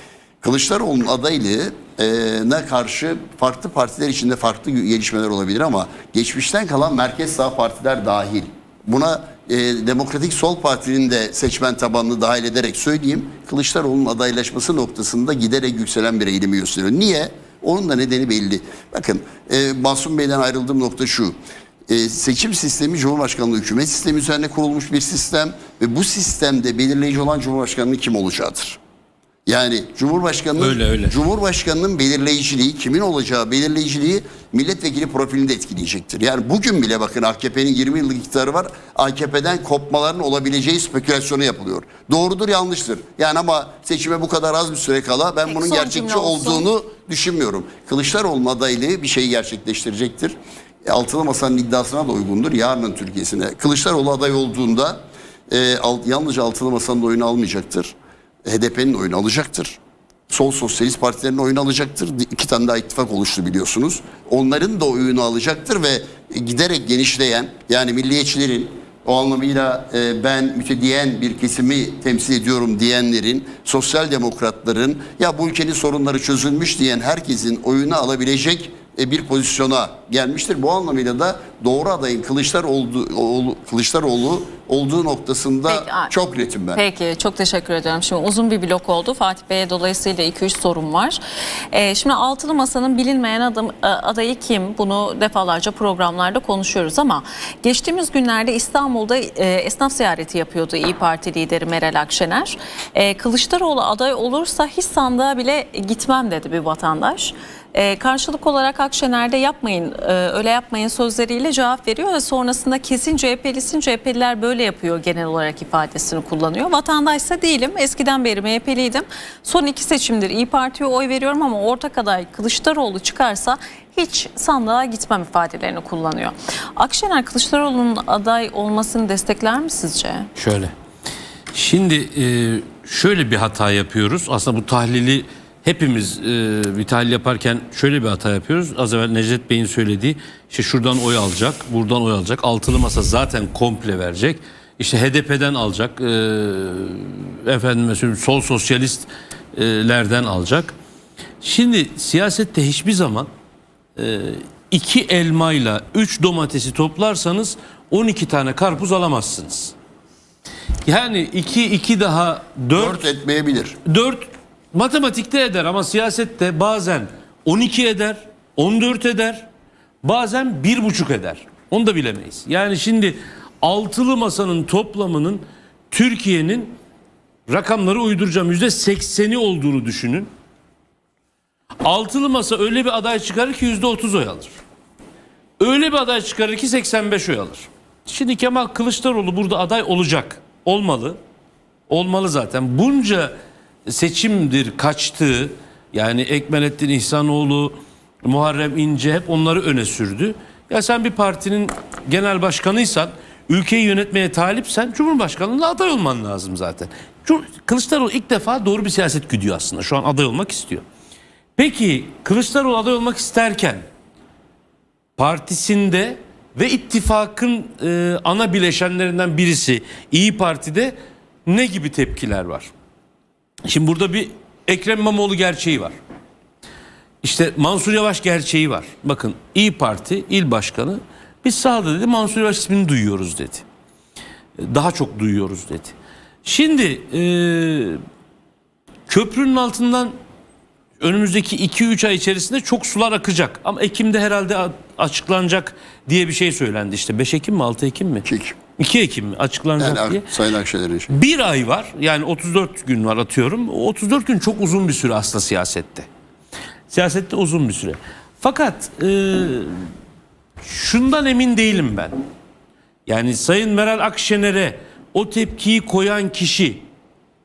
Kılıçdaroğlu'nun adaylığına karşı farklı partiler içinde farklı gelişmeler olabilir ama geçmişten kalan merkez sağ partiler dahil. Buna e, Demokratik Sol Parti'nin de seçmen tabanını dahil ederek söyleyeyim. Kılıçdaroğlu'nun adaylaşması noktasında giderek yükselen bir eğilimi gösteriyor. Niye? Onun da nedeni belli. Bakın e, Masum Bey'den ayrıldığım nokta şu. E, seçim sistemi Cumhurbaşkanlığı hükümet sistemi üzerine kurulmuş bir sistem ve bu sistemde belirleyici olan Cumhurbaşkanlığı kim olacağıdır. Yani Cumhurbaşkanının Öyle, öyle. Cumhurbaşkanının belirleyiciliği, kimin olacağı belirleyiciliği milletvekili profilini de etkileyecektir. Yani bugün bile bakın AKP'nin 20 yıllık iktidarı var. AKP'den kopmaların olabileceği spekülasyonu yapılıyor. Doğrudur, yanlıştır. Yani ama seçime bu kadar az bir süre kala ben Peki, bunun gerçekçi olduğunu düşünmüyorum. Kılıçdaroğlu'nun adaylığı bir şeyi gerçekleştirecektir. E, Altılı Masa'nın iddiasına da uygundur. Yarının Türkiye'sine. Kılıçdaroğlu aday olduğunda e, al, yalnızca Altılı Masa'nın oyunu almayacaktır. HDP'nin oyunu alacaktır. Sol sosyalist partilerin oyunu alacaktır. İki tane daha ittifak oluştu biliyorsunuz. Onların da oyunu alacaktır ve giderek genişleyen yani milliyetçilerin o anlamıyla e, ben mütediyen bir kesimi temsil ediyorum diyenlerin, sosyal demokratların ya bu ülkenin sorunları çözülmüş diyen herkesin oyunu alabilecek bir pozisyona gelmiştir. Bu anlamıyla da doğru adayın Kılıçdaroğlu, oğlu- Kılıçdaroğlu olduğu noktasında Peki, çok netim ben. Peki çok teşekkür ediyorum. Şimdi uzun bir blok oldu. Fatih Bey'e dolayısıyla 2-3 sorum var. Ee, şimdi Altılı Masa'nın bilinmeyen adam, e, adayı kim? Bunu defalarca programlarda konuşuyoruz ama geçtiğimiz günlerde İstanbul'da e, esnaf ziyareti yapıyordu İyi Parti lideri Meral Akşener. E, Kılıçdaroğlu aday olursa hiç sandığa bile gitmem dedi bir vatandaş. E, karşılık olarak Akşener'de yapmayın e, öyle yapmayın sözleriyle cevap veriyor ve sonrasında kesin CHP'lisin CHP'liler böyle yapıyor genel olarak ifadesini kullanıyor. Vatandaşsa değilim eskiden beri MHP'liydim son iki seçimdir İyi Parti'ye oy veriyorum ama ortak aday Kılıçdaroğlu çıkarsa hiç sandığa gitmem ifadelerini kullanıyor. Akşener Kılıçdaroğlu'nun aday olmasını destekler mi sizce? Şöyle. Şimdi e, şöyle bir hata yapıyoruz. Aslında bu tahlili hepimiz e, bir tahlil yaparken şöyle bir hata yapıyoruz. Az evvel Necdet Bey'in söylediği işte şuradan oy alacak, buradan oy alacak. Altılı masa zaten komple verecek. İşte HDP'den alacak. E, efendim söyleyeyim sol sosyalistlerden alacak. Şimdi siyasette hiçbir zaman e, iki elmayla üç domatesi toplarsanız 12 tane karpuz alamazsınız. Yani 2 2 daha 4 Dört etmeyebilir. 4 matematikte eder ama siyasette bazen 12 eder, 14 eder, bazen 1,5 eder. Onu da bilemeyiz. Yani şimdi altılı masanın toplamının Türkiye'nin rakamları uyduracağım %80'i olduğunu düşünün. Altılı masa öyle bir aday çıkarır ki %30 oy alır. Öyle bir aday çıkarır ki 85 oy alır. Şimdi Kemal Kılıçdaroğlu burada aday olacak. Olmalı. Olmalı zaten. Bunca seçimdir kaçtığı yani Ekmelettin İhsanoğlu, Muharrem İnce hep onları öne sürdü. Ya sen bir partinin genel başkanıysan, ülkeyi yönetmeye talipsen Cumhurbaşkanlığına aday olman lazım zaten. Kılıçdaroğlu ilk defa doğru bir siyaset güdüyor aslında. Şu an aday olmak istiyor. Peki Kılıçdaroğlu aday olmak isterken partisinde ve ittifakın e, ana bileşenlerinden birisi İyi Parti'de ne gibi tepkiler var? Şimdi burada bir Ekrem İmamoğlu gerçeği var. İşte Mansur Yavaş gerçeği var. Bakın İyi Parti il başkanı biz sağda dedi Mansur Yavaş ismini duyuyoruz dedi. Daha çok duyuyoruz dedi. Şimdi e, köprünün altından önümüzdeki 2-3 ay içerisinde çok sular akacak. Ama Ekim'de herhalde açıklanacak diye bir şey söylendi işte. 5 Ekim mi 6 Ekim mi? Kik. 2 Ekim açıklanacak Yani diye. Sayın Akşener'in şey. Bir ay var yani 34 gün var atıyorum. O 34 gün çok uzun bir süre aslında siyasette. Siyasette uzun bir süre. Fakat e, şundan emin değilim ben. Yani Sayın Meral Akşener'e o tepkiyi koyan kişi